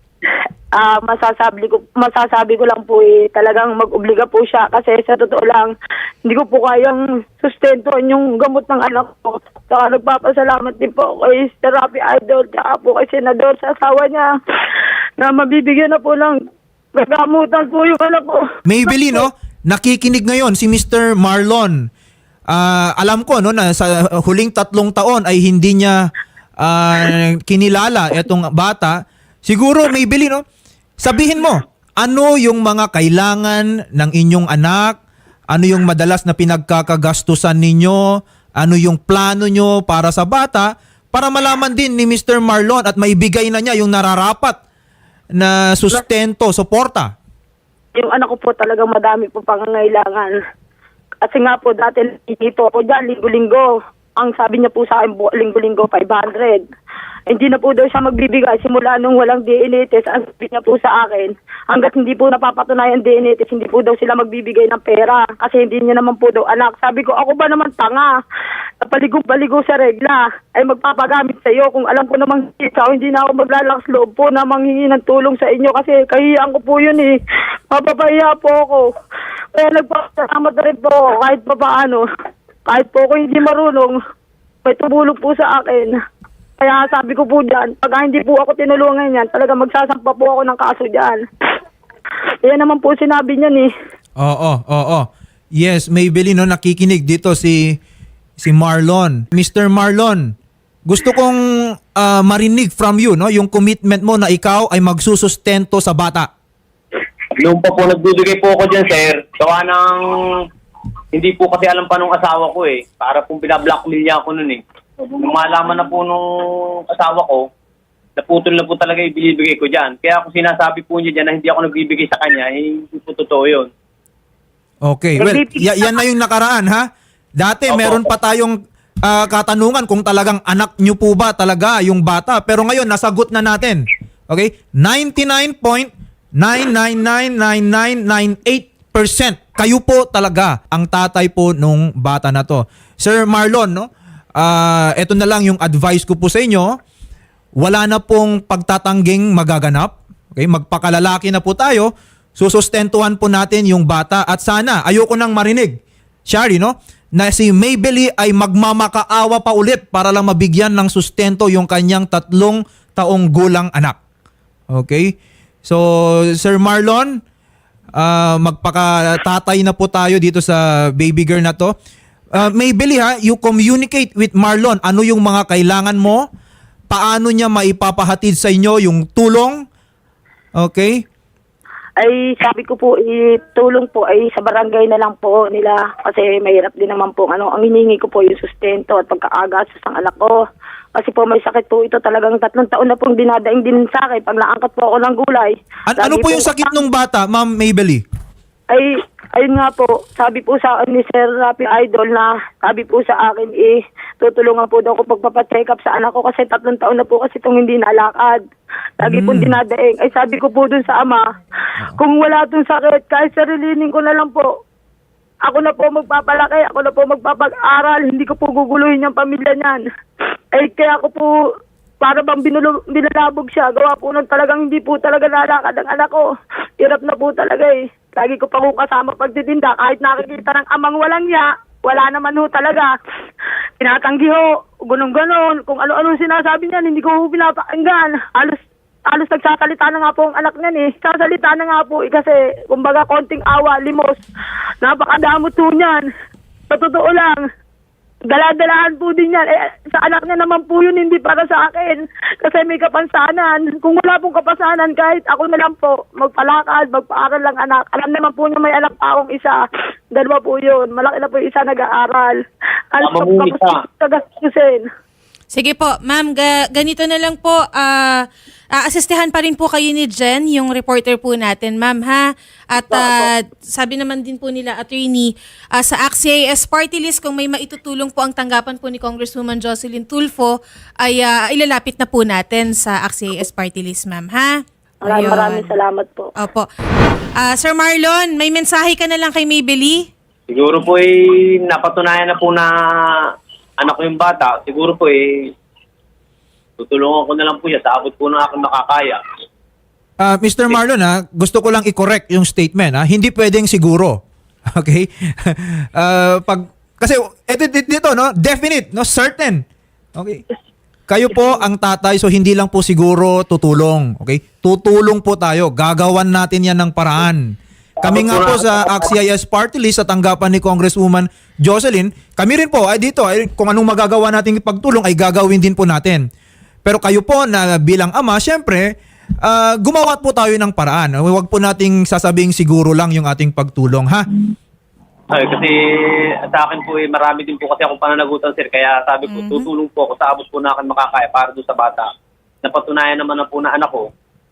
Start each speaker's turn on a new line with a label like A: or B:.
A: Ah, masasabi ko masasabi ko lang po eh talagang mag-obliga po siya kasi sa totoo lang hindi ko po kayang sustentuhan yung gamot ng anak ko. Saka nagpapasalamat din po kay Therapy Idol tsaka po kay Senador sa asawa niya na mabibigyan na po ng gagamutan po yung anak ko.
B: Maybelline, no? Nakikinig ngayon si Mr. Marlon. Ah, alam ko no na sa huling tatlong taon ay hindi niya ah, kinilala etong bata. Siguro Maybelline, no? Sabihin mo, ano yung mga kailangan ng inyong anak? Ano yung madalas na pinagkakagastusan ninyo? Ano yung plano nyo para sa bata? Para malaman din ni Mr. Marlon at maibigay na niya yung nararapat na sustento, suporta.
A: Yung anak ko po talagang madami po pangangailangan. Kasi nga po dati dito ako dyan, linggo-linggo. Ang sabi niya po sa akin, linggo-linggo 500. Hindi na po daw siya magbibigay simula nung walang DNA test. Ang sabi niya po sa akin, hanggat hindi po napapatunayan DNA test, hindi po daw sila magbibigay ng pera. Kasi hindi niya naman po daw anak. Sabi ko, ako ba naman tanga? Napaligo-paligo sa regla. Ay magpapagamit sa iyo. Kung alam ko namang ikaw, hindi na ako maglalakas loob po na manghingi ng tulong sa inyo. Kasi kahiyaan ko po yun eh. Mapapahiya po ako. Kaya nagpapasalamat na rin po kahit pa paano. Kahit po ako hindi marunong, may tumulong po sa akin. Kaya sabi ko po dyan, pag hindi po ako tinulungan yan, talaga magsasampa po ako ng kaso dyan. Yan naman po sinabi niyan eh.
B: Oo, oo. Yes, Maybelline, no, nakikinig dito si si Marlon. Mr. Marlon, gusto kong ah, marinig from you, no, yung commitment mo na ikaw ay magsusustento sa bata.
C: Noong pa po nagbibigay po ako dyan, sir, gawa ng hindi po kasi alam pa nung asawa ko eh. Para pong binablockmail niya ako nun eh. Nung malaman na po nung asawa ko, naputol na po talaga yung binibigay ko dyan. Kaya kung sinasabi po niya dyan na hindi ako nagbibigay sa kanya, eh, hindi po totoo yun.
B: Okay, well, ya- yan na yung nakaraan, ha? Dati,
C: Opo.
B: meron pa tayong ah, katanungan kung talagang anak nyo po ba talaga yung bata. Pero ngayon, nasagot na natin. Okay? 99.9999998% kayo po talaga ang tatay po nung bata na to. Sir Marlon, no? Ah, ito na lang yung advice ko po sa inyo. Wala na pong pagtatangging magaganap. Okay? Magpakalalaki na po tayo. Susustentuhan po natin yung bata at sana ayoko nang marinig. Shari, no? Na si Maybelly ay magmamakaawa pa ulit para lang mabigyan ng sustento yung kanyang tatlong taong gulang anak. Okay? So, Sir Marlon, ah magpakatatay na po tayo dito sa baby girl na to. Uh, Maybelly ha, you communicate with Marlon. Ano yung mga kailangan mo? Paano niya maipapahatid sa inyo yung tulong? Okay?
A: Ay sabi ko po, itulong po ay sa barangay na lang po nila kasi mahirap din naman po. Ano, ang hiningi ko po yung sustento at pagkaagastos ng anak ko. Kasi po may sakit po ito talagang tatlong taon na pong dinadaing din sa akin pag naangkat po ako ng gulay.
B: An- ano po yung sakit ng bata, Ma'am Maybelly?
A: Ay, ayun nga po, sabi po sa akin ni Sir Rapi Idol na sabi po sa akin eh, tutulungan po daw ko pagpapacheck up sa anak ko kasi tatlong taon na po kasi itong hindi nalakad. Lagi pong dinadaing. Ay sabi ko po dun sa ama, kung wala tong sakit, kahit sarilinin ko na lang po, ako na po magpapalaki, ako na po magpapag-aral, hindi ko po guguluhin yung pamilya niyan. Ay kaya ko po, para bang binulo, binalabog siya, gawa po nang talagang hindi po talaga lalakad ang anak ko. Hirap na po talaga eh. Lagi ko pa po kasama pagtitinda, kahit nakikita ng amang walang niya, wala naman ho talaga. Tinatanggi ho, ganun-ganon, kung ano-ano sinasabi niya, hindi ko ho pinapakinggan. Halos halos nagsasalita na nga po ang anak niyan eh. Sasalita na nga po eh, kasi kumbaga konting awa, limos. Napakadamot po niyan. Sa totoo lang. Daladalahan po din yan. Eh, sa anak niya naman po yun, hindi para sa akin. Kasi may kapansanan. Kung wala pong kapansanan, kahit ako na lang po, magpalakad, magpaaral lang anak. Alam naman po niya may anak pa akong isa. Dalawa po yun. Malaki na po yung isa nag-aaral.
C: Tama po, isa.
D: Sige po, ma'am, ga- ganito na lang po, ah aasistehan pa rin po kayo ni Jen, yung reporter po natin, ma'am, ha? At ah, sabi naman din po nila, attorney, ah, sa AXIS party list, kung may maitutulong po ang tanggapan po ni Congresswoman Jocelyn Tulfo, ay ah, ilalapit na po natin sa AXIS party list, ma'am, ha?
A: Maraming
D: Ayun.
A: maraming salamat po.
D: Opo. Ah, Sir Marlon, may mensahe ka na lang kay Maybelly?
C: Siguro po eh, napatunayan na po na anak ko yung bata. Siguro po eh, tutulungan ko na lang po siya sa abot po ng aking makakaya.
B: Ah, Mr. Marlon ha, gusto ko lang i-correct yung statement ha. Hindi pwedeng siguro. Okay? Ah, pag kasi eto di- dito no, definite, no, certain. Okay? Kayo po ang tatay so hindi lang po siguro tutulong, okay? Tutulong po tayo. Gagawan natin 'yan ng paraan. Kami nga po sa AXIS party list sa tanggapan ni Congresswoman Jocelyn, kami rin po ay dito ay kung anong magagawa nating pagtulong ay gagawin din po natin. Pero kayo po na bilang ama, syempre, ah, gumawa po tayo ng paraan. Huwag po nating sasabing siguro lang yung ating pagtulong, ha?
C: Ay, kasi sa akin po eh, marami din po kasi akong pananagutan sir. Kaya sabi ko, tutulong po ako sa abot po na aking makakaya para doon sa bata. Napatunayan naman na po na anak ko.